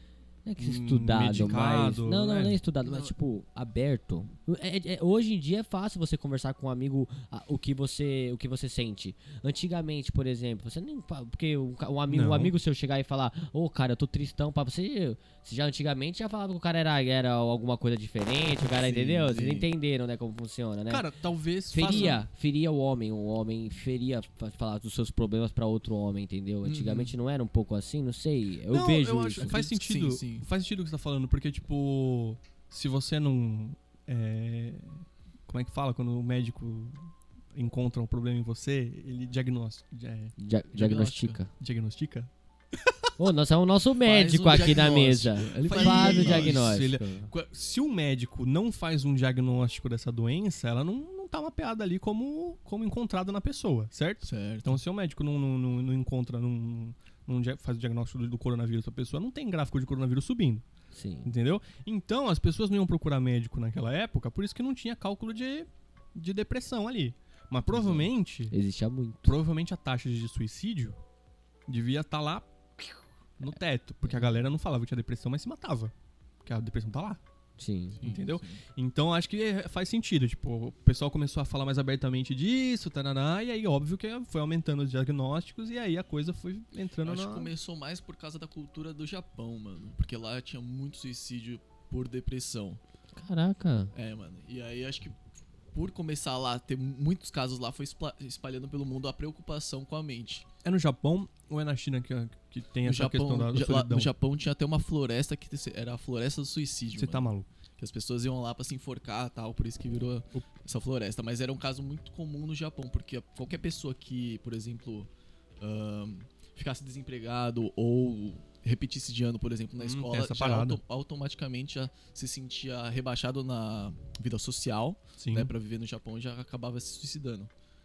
Não é que Hum, estudado, mas. medicado, Não, não, né? não é estudado, Não. mas tipo, aberto. É- é- hoje em dia é fácil você conversar com um amigo ah, o, que você, o que você sente. Antigamente, por exemplo, você nem. fa- Porque um, ca- um amigo, um Não. amigo seu chegar e falar, ô cara, eu tô tristão pra você. Você já antigamente já falava que o cara era, era alguma coisa diferente, o cara, Sim, entendeu? Vocês sim. entenderam, né, como funciona, né? Cara, talvez faça. Feria, feria o homem, o homem feria fa- falar dos seus problemas pra outro homem, entendeu? Antigamente não era um pouco assim, não sei, eu Uhum. Não, vejo eu acho- isso. faz Sim, sentido. sim. Faz sentido o que você tá falando, porque, tipo, se você não. é, como é que fala? Quando o médico encontra um problema em você, ele diagnos- é, Dia- diagnostica. diagnostica? Ô, nós é o nosso médico um aqui na mesa. diagnóstico. Ele Faz faz, um o diagnóstico. diagnóstico. Qua- Se um médico não faz um diagnóstico dessa doença, ela não, não tá mapeada ali como, como encontrada na pessoa, certo? Certo. Então, se o médico não, não, não, não encontra, não, não dia- faz o diagnóstico do, do coronavírus pra pessoa, não tem gráfico de coronavírus subindo, Sim. entendeu? Então, as pessoas não iam procurar médico naquela época, por isso que não tinha cálculo de, de depressão ali. Mas provavelmente, Existia muito. provavelmente a taxa de suicídio devia estar lá no teto, porque a galera não falava que tinha depressão, mas se matava. Porque a depressão tá lá. Sim. Sim, entendeu? sim. Então acho que é, faz sentido, tipo, o pessoal começou a falar mais abertamente disso, taraná, e aí óbvio que foi aumentando os diagnósticos e aí a coisa foi entrando Acho que na... começou mais por causa da cultura do Japão, mano. Porque lá tinha muito suicídio por depressão. Caraca. É, mano. E aí acho que por começar lá, ter muitos casos lá, foi espla- espalhando pelo mundo a preocupação com a mente. É no Japão ou é na China que, que tem essa questão da, da ja- lá solidão? no Japão tinha até uma floresta que te- era a floresta do suicídio. Você mano. tá maluco. Que as pessoas iam lá pra se enforcar e tal, por isso que virou essa floresta. Mas era um caso muito comum no Japão, porque qualquer pessoa que, por exemplo, ahn, ficasse desempregado ou repetisse de ano, por exemplo, na Hum, tem escola, essa já parada. auto- automaticamente já se sentia rebaixado na vida social, Sim. né, para viver no Japão, já acabava se suicidando.